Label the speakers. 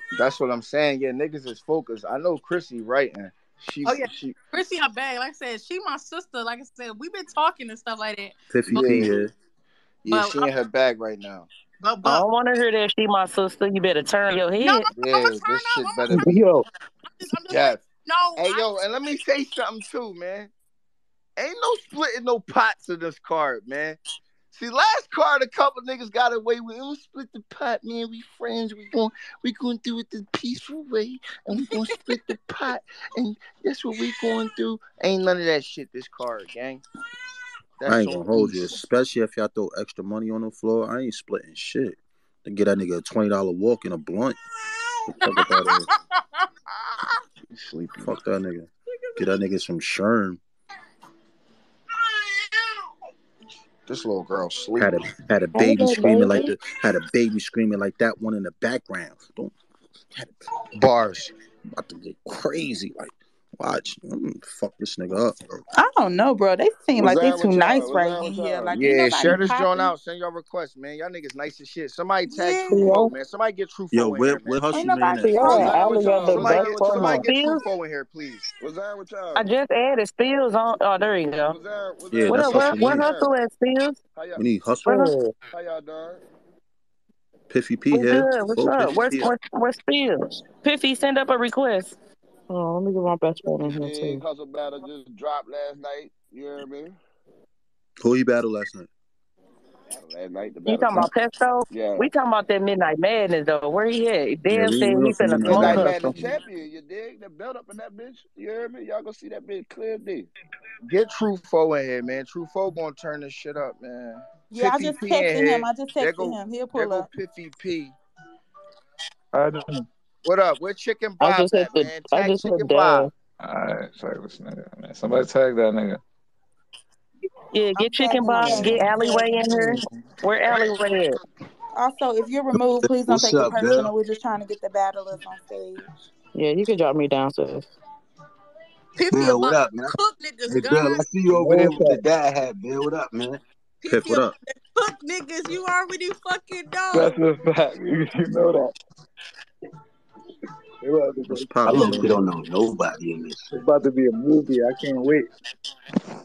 Speaker 1: That's what I'm saying. Yeah, niggas is focused. I know Chrissy writing. She
Speaker 2: Oh yeah,
Speaker 1: she
Speaker 2: Chrissy her bag. Like I said, she my sister. Like I said, we've been talking and stuff like that.
Speaker 3: Tiffy
Speaker 2: But
Speaker 3: P
Speaker 1: yeah.
Speaker 3: here.
Speaker 1: Yeah,
Speaker 2: but
Speaker 1: she in her bag right now.
Speaker 2: but
Speaker 4: I
Speaker 2: but
Speaker 4: don't want to hear that. She my sister. You better turn your
Speaker 2: no,
Speaker 4: head.
Speaker 2: I'm
Speaker 1: Yeah,
Speaker 2: gonna turn
Speaker 1: this
Speaker 2: up.
Speaker 1: shit
Speaker 2: I'm gonna
Speaker 1: better
Speaker 2: turn.
Speaker 1: be
Speaker 5: Yo,
Speaker 2: I'm just I'm just like
Speaker 1: death.
Speaker 2: no.
Speaker 1: Hey
Speaker 2: I
Speaker 1: yo, and let me say something too, man. Ain't no splitting no pots in this card, man. See, last card a couple niggas got away with. We split the pot, man. We friends. We going we going to do it the peaceful way, and we going to split the pot, and that's what we going to do. Ain't none of that shit. This card, gang.
Speaker 3: I ain't gonna hold you, especially if y'all throw extra money on the floor. I ain't splitting shit. To get that nigga a twenty dollar walk and a blunt. Fuck with that nigga. Fuck that nigga. Get that nigga some sherm.
Speaker 1: This little girl sleep.
Speaker 3: Had a had a baby screaming like the had a baby screaming like that one in the background. Don't had a- bars. About to get crazy. Like, watch. Mm, fuck this nigga up, bro.
Speaker 6: I don't know, bro. They seem
Speaker 1: What's
Speaker 6: like they
Speaker 1: that
Speaker 6: too
Speaker 1: with y'all?
Speaker 6: nice
Speaker 1: What's
Speaker 6: right
Speaker 1: that
Speaker 6: in
Speaker 1: with
Speaker 6: here.
Speaker 1: y'all?
Speaker 6: Like
Speaker 1: yeah,
Speaker 6: ain't nobody
Speaker 1: share this joint
Speaker 6: popping.
Speaker 1: out. Send y'all requests, man. Y'all niggas nice as shit. Somebody tag
Speaker 6: Yeah.
Speaker 1: Trufo, man. Somebody get Trufo
Speaker 3: Yo,
Speaker 1: in
Speaker 3: where
Speaker 1: here, man.
Speaker 3: where Hushy
Speaker 6: Ain't
Speaker 3: man
Speaker 6: nobody
Speaker 3: at?
Speaker 2: Y'all
Speaker 1: What's
Speaker 6: popping.
Speaker 2: are
Speaker 1: that
Speaker 2: all
Speaker 1: with
Speaker 2: of y'all
Speaker 1: y'all?
Speaker 2: the
Speaker 1: Somebody
Speaker 2: best
Speaker 1: get
Speaker 2: for
Speaker 1: somebody
Speaker 2: him.
Speaker 1: get
Speaker 4: Spills?
Speaker 1: Trufo in here, please.
Speaker 5: What's that with
Speaker 4: I
Speaker 5: y'all?
Speaker 4: just added Steels on. Oh, there you go.
Speaker 5: What's that? What's
Speaker 3: Yeah,
Speaker 5: that?
Speaker 4: What
Speaker 3: that's
Speaker 4: up?
Speaker 5: What's
Speaker 4: Where,
Speaker 3: Hushy
Speaker 5: that? What's
Speaker 4: where
Speaker 3: man.
Speaker 5: that?
Speaker 4: hustle at Steels?
Speaker 5: How y'all?
Speaker 3: We need hustle.
Speaker 4: Where hustle?
Speaker 5: How, how y'all doing?
Speaker 3: Piffy P
Speaker 4: We
Speaker 3: here.
Speaker 4: good. What's
Speaker 3: Full
Speaker 4: up?
Speaker 3: Piffy
Speaker 4: Where's
Speaker 3: P.
Speaker 4: where's where's Steels? Piffy, send up a request. Oh, let me get my best friend
Speaker 2: Mm-hmm,
Speaker 4: in here
Speaker 5: Big
Speaker 4: too.
Speaker 5: hustle battle just dropped last night. You know what I mean?
Speaker 3: Who he battled last night?
Speaker 5: Last night the battle
Speaker 4: You talking
Speaker 5: dropped.
Speaker 4: about Pesto?
Speaker 5: Yeah.
Speaker 4: We talking about that Midnight Madness though. Where he at?
Speaker 3: Yeah,
Speaker 4: Dev
Speaker 3: we
Speaker 4: said
Speaker 3: ain't
Speaker 4: he
Speaker 3: real for
Speaker 4: finna
Speaker 3: Midnight
Speaker 4: smoke
Speaker 5: Midnight
Speaker 4: us.
Speaker 3: Madness.
Speaker 5: Madness
Speaker 3: Fuck you.
Speaker 5: champion, you dig? The belt up in that bitch. You hear me? Y'all gonna see that bitch clear day.
Speaker 1: Get Trufo in here, man. Trufo gonna turn this shit up, man.
Speaker 6: Yeah, I
Speaker 1: Piffy
Speaker 6: just
Speaker 1: P in
Speaker 6: texted him.
Speaker 1: here.
Speaker 6: I just
Speaker 1: There
Speaker 6: texted
Speaker 1: go
Speaker 6: him.
Speaker 1: there
Speaker 6: He'll pull
Speaker 1: go
Speaker 6: up.
Speaker 1: Piffy P.
Speaker 7: I don't.
Speaker 1: What up? Where Chicken
Speaker 7: I
Speaker 1: Bob
Speaker 7: just hit
Speaker 1: at,
Speaker 7: the.
Speaker 1: man?
Speaker 7: I
Speaker 1: Tag
Speaker 7: just hit
Speaker 1: Chicken Bob.
Speaker 7: Dev. Alright, fuck this nigga, man. Somebody tag that nigga.
Speaker 4: Yeah,
Speaker 6: I'm
Speaker 4: get
Speaker 6: tagging
Speaker 4: Chicken Bob.
Speaker 6: him.
Speaker 4: Get Alleyway in here. Where Alleyway at?
Speaker 6: Also, if you're removed, please don't
Speaker 3: What's
Speaker 6: take it
Speaker 3: up, Bill?
Speaker 6: personal. We're just trying to get the battlers on stage.
Speaker 4: Yeah, you can drop me down, sis.
Speaker 2: Piffy
Speaker 8: Bill, what
Speaker 2: about
Speaker 8: up,
Speaker 2: to
Speaker 8: man?
Speaker 2: cook niggas,
Speaker 8: Hey, Bill,
Speaker 2: God.
Speaker 8: I see you over there
Speaker 7: What's
Speaker 8: with the
Speaker 7: up?
Speaker 8: dad hat, Bill. What up, man?
Speaker 3: Piff,
Speaker 2: Piffy
Speaker 3: what
Speaker 2: about
Speaker 3: up?
Speaker 2: to cook niggas. You already fucking
Speaker 7: That's
Speaker 2: know.
Speaker 7: a fact. You know that. It's about to
Speaker 3: What's
Speaker 7: be,
Speaker 8: I
Speaker 3: poppin',
Speaker 8: low key
Speaker 3: Joe?
Speaker 8: don't know nobody in this
Speaker 7: it's
Speaker 8: shit.
Speaker 7: about to be a movie. I can't wait.